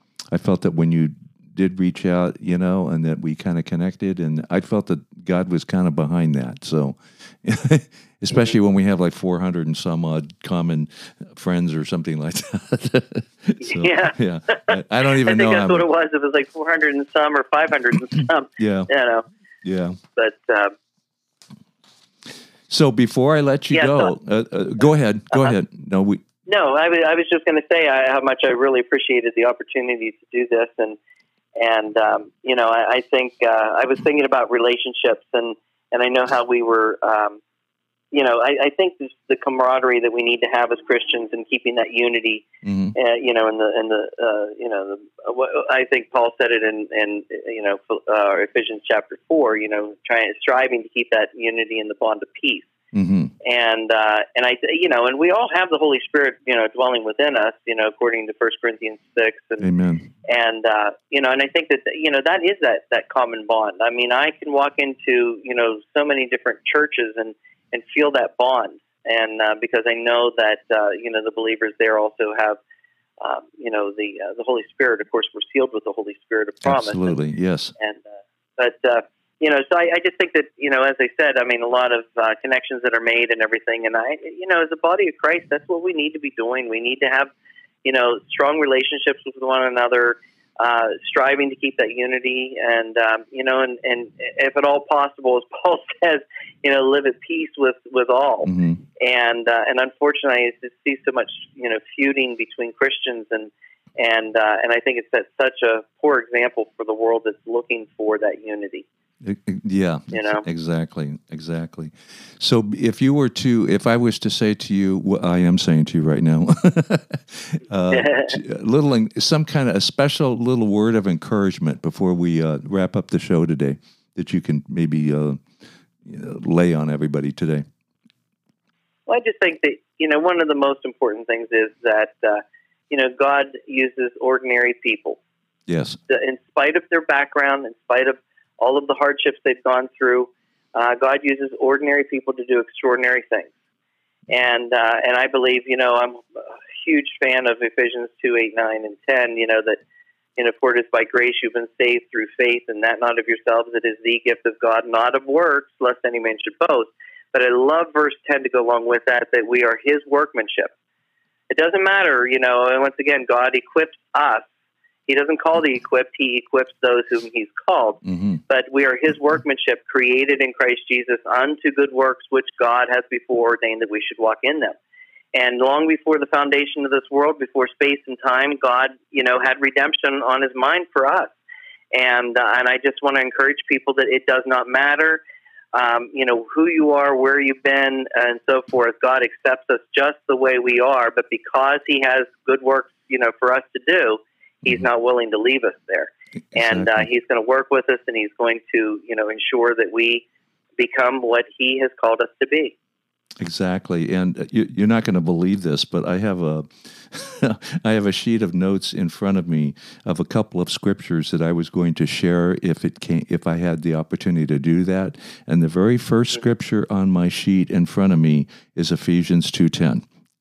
I felt that when you did reach out, you know, and that we kind of connected, and I felt that God was kind of behind that. So, especially when we have like four hundred and some odd common friends or something like that. so, Yeah. yeah. I, I don't I even think know that's what it was. It was like four hundred and some or five hundred and some, yeah. you know. Yeah. But uh, So before I let you Yeah, go, uh, uh, go ahead. Go Uh-huh. ahead. No, we. No, I was, was just going to say I, how much I really appreciated the opportunity to do this, and and um, you know I, I think uh, I was thinking about relationships, and and I know how we were, um, you know, I, I think this, the camaraderie that we need to have as Christians and keeping that unity, mhm. uh, you know, in the in the uh, you know, the, what, I think Paul said it in in you know uh, Ephesians chapter four, you know, trying striving to keep that unity in the bond of peace hmm and uh, and I you know and we all have the Holy Spirit you know dwelling within us you know according to First Corinthians six and Amen. and uh, you know and I think that you know that is that that common bond. I mean I can walk into you know so many different churches and and feel that bond and uh, because I know that uh, you know the believers there also have. Um, you know the uh, the Holy Spirit. Of course, we're sealed with the Holy Spirit of promise. And- Absolutely. Yes. and uh, but uh, you know, so I, I just think that you know, as I said, I mean, a lot of uh, connections that are made and everything, and I, you know, as a body of Christ, that's what we need to be doing. We need to have, you know, strong relationships with one another, uh, striving to keep that unity, and um, you know, and and if at all possible, as Paul says, you know, live at peace with with all. hmm And uh, and unfortunately, I just see so much, you know, feuding between Christians and. And uh, and I think it's that such a poor example for the world that's looking for that unity. Yeah. You know? Exactly. Exactly. So if you were to, if I was to say to you, what I am saying to you right now, uh, little, some kind of a special little word of encouragement before we uh, wrap up the show today that you can maybe uh, you know, lay on everybody today. Well, I just think that you know one of the most important things is that uh, you know God uses ordinary people, Yes. in spite of their background, in spite of all of the hardships they've gone through. Uh, God uses ordinary people to do extraordinary things, and uh, and I believe you know I'm a huge fan of Ephesians two eight nine and ten. You know that. It is by grace you've been saved through faith, and that not of yourselves, it is the gift of God, not of works, lest any man should boast. But I love verse 10 to go along with that, that we are his workmanship. It doesn't matter, you know, and once again, God equips us. He doesn't call the equipped, he equips those whom he's called. hmm But we are his workmanship, created in Christ Jesus unto good works, which God has before ordained that we should walk in them. And long before the foundation of this world, before space and time, God, you know, had redemption on his mind for us. And, uh, and I just want to encourage people that it does not matter um, you know, who you are, where you've been, and so forth. God accepts us just the way we are, but because He has good works, you know, for us to do, He's Mhm. not willing to leave us there, and uh, He's going to work with us, and He's going to, you know, ensure that we become what He has called us to be. Exactly, and uh, you, you're not going to believe this, but I have a, I have a sheet of notes in front of me of a couple of scriptures that I was going to share if it came, if I had the opportunity to do that. And the very first scripture on my sheet in front of me is Ephesians two ten.